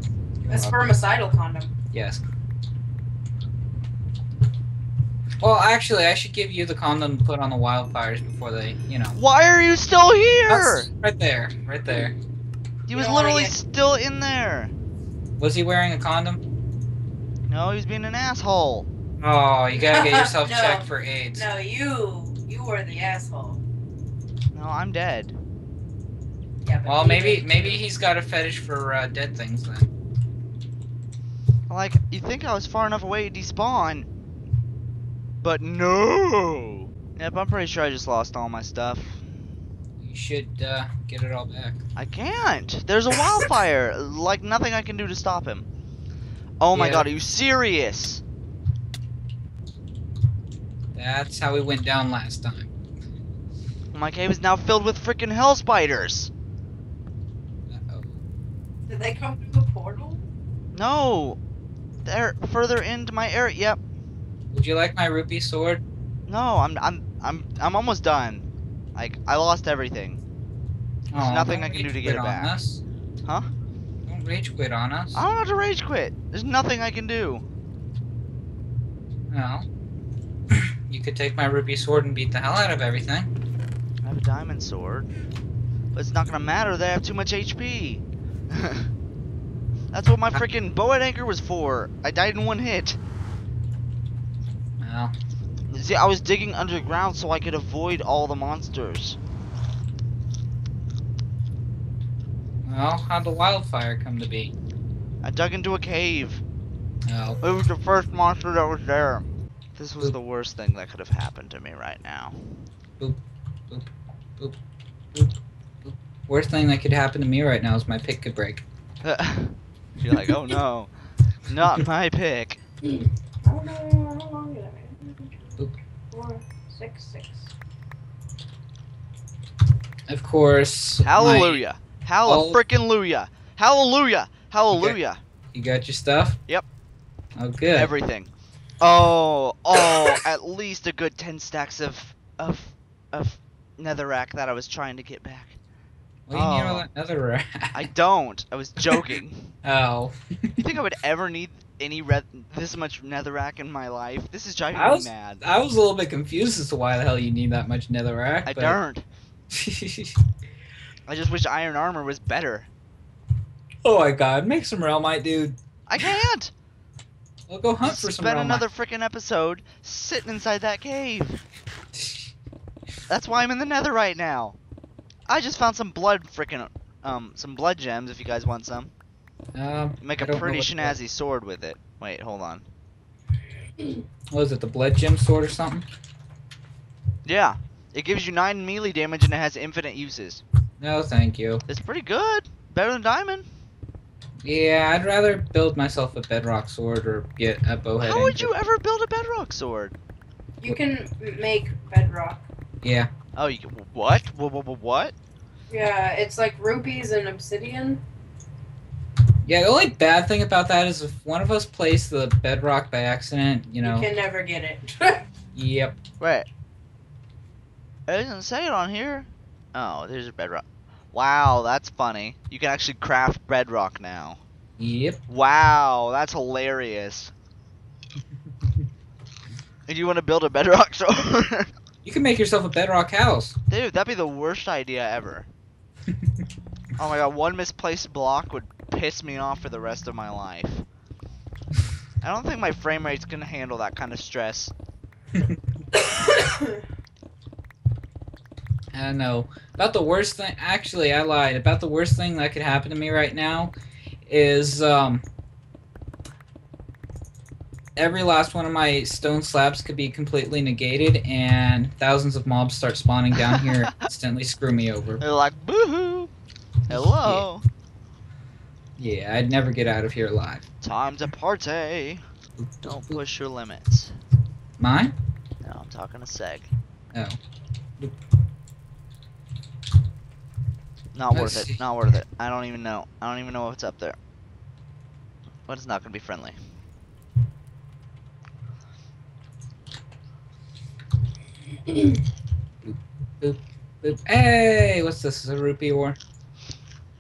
A Uh, spermicidal condom. Yes. Well, actually, I should give you the condom to put on the wildfires before they, you know. Why are you still here? That's- right there, right there. he You was don't wanna literally get- still in there. Was he wearing a condom? No, he was being an asshole. Oh, you gotta get yourself No. checked for AIDS. No, you you were the asshole. No, I'm dead. Yeah, but Well, you maybe did. maybe he's got a fetish for uh, dead things then. Like, you think I was far enough away to despawn. But no! Yep, I'm pretty sure I just lost all my stuff. You should uh, get it all back. I can't! There's a wildfire! like, nothing I can do to stop him. Oh my Yeah. god, are you serious? That's how we went down last time. My cave is now filled with freaking hell spiders! Uh-oh. Did they come through the portal? No! They're further into my area. Yep. Would you like my rupee sword? No, I'm I'm I'm I'm almost done. Like I lost everything. There's nothing Oh, don't I can do rage to get quit it on back. us. Huh? Ah. Don't rage quit on us. I don't have to rage quit. There's nothing I can do. No. you could take my rupee sword and beat the hell out of everything. I have a diamond sword. But it's not gonna matter that I have too much HP. That's what my freaking bow and anchor was for. I died in one hit. Well, See, I was digging underground so I could avoid all the monsters. well, how'd the wildfire come to be? I dug into a cave. Oh, It was the first monster that was there. This was the worst thing that could have happened to me right now. worst thing that could happen to me right now is my pick could break. You're like, oh no, not my pick. I don't know how long did I Oop. Four, six, six. Of course. my- Hallelujah. all- Hallelujah. Frickin' Hallelujah. Hallelujah. Hallelujah. you got your stuff? Yep. Oh, good. Everything. Oh, oh, at least a good 10 stacks of, of, of netherrack that I was trying to get back. what do you need Oh. all that nether rat? I don't. I was joking. Oh. you think I would ever need any red, this much netherrack in my life? This is driving I me was- mad. I was a little bit confused as to why the hell you need that much nether I rack. don't. don't. I just wish iron armor was better. oh my god, make some realmite, dude. I can't. We'll go hunt for some Spend realmite. another frickin' episode sitting inside that cave. That's why I'm in the nether right now. I just found some blood frickin' um some blood gems if you guys want some. Um, Make I a don't know pretty what- snazzy sword with it. Wait, hold on. What is it, the blood gem sword or something? Yeah. It gives you nine melee damage and it has infinite uses. No, thank you. It's pretty good. Better than diamond. Yeah, I'd rather build myself a bedrock sword or get a bowhead. How would anchor. you ever build a bedrock sword? You can make bedrock. Yeah. Oh, you, what? What? What? What? what? Yeah, it's like rupees and obsidian. Yeah, the only bad thing about that is if one of us plays the bedrock by accident, you know. You can never get it. Yep. Wait. It doesn't say it on here. Oh, there's a bedrock. Wow, that's funny. You can actually craft bedrock now. Yep. Wow, that's hilarious. Do you want to build a bedrock sword? You can make yourself a bedrock house. Dude, that'd be the worst idea ever. Oh my god, one misplaced block would piss me off for the rest of my life. I don't think my frame rate's gonna handle that kind of stress. I know. About the worst thing actually I lied. About the worst thing that could happen to me right now is um every last one of my stone slabs could be completely negated and thousands of mobs start spawning down here and instantly screw me over. They're like, boohoo! Hello! Yeah, I'd never get out of here alive. Time to party! Don't push your limits. Mine? No, I'm talking to Seg. Oh. Not I worth see. it. Not worth it. I don't even know. I don't even know what's up there. But it's not gonna be friendly. Boop. Hey, what's this? Is a rupee or?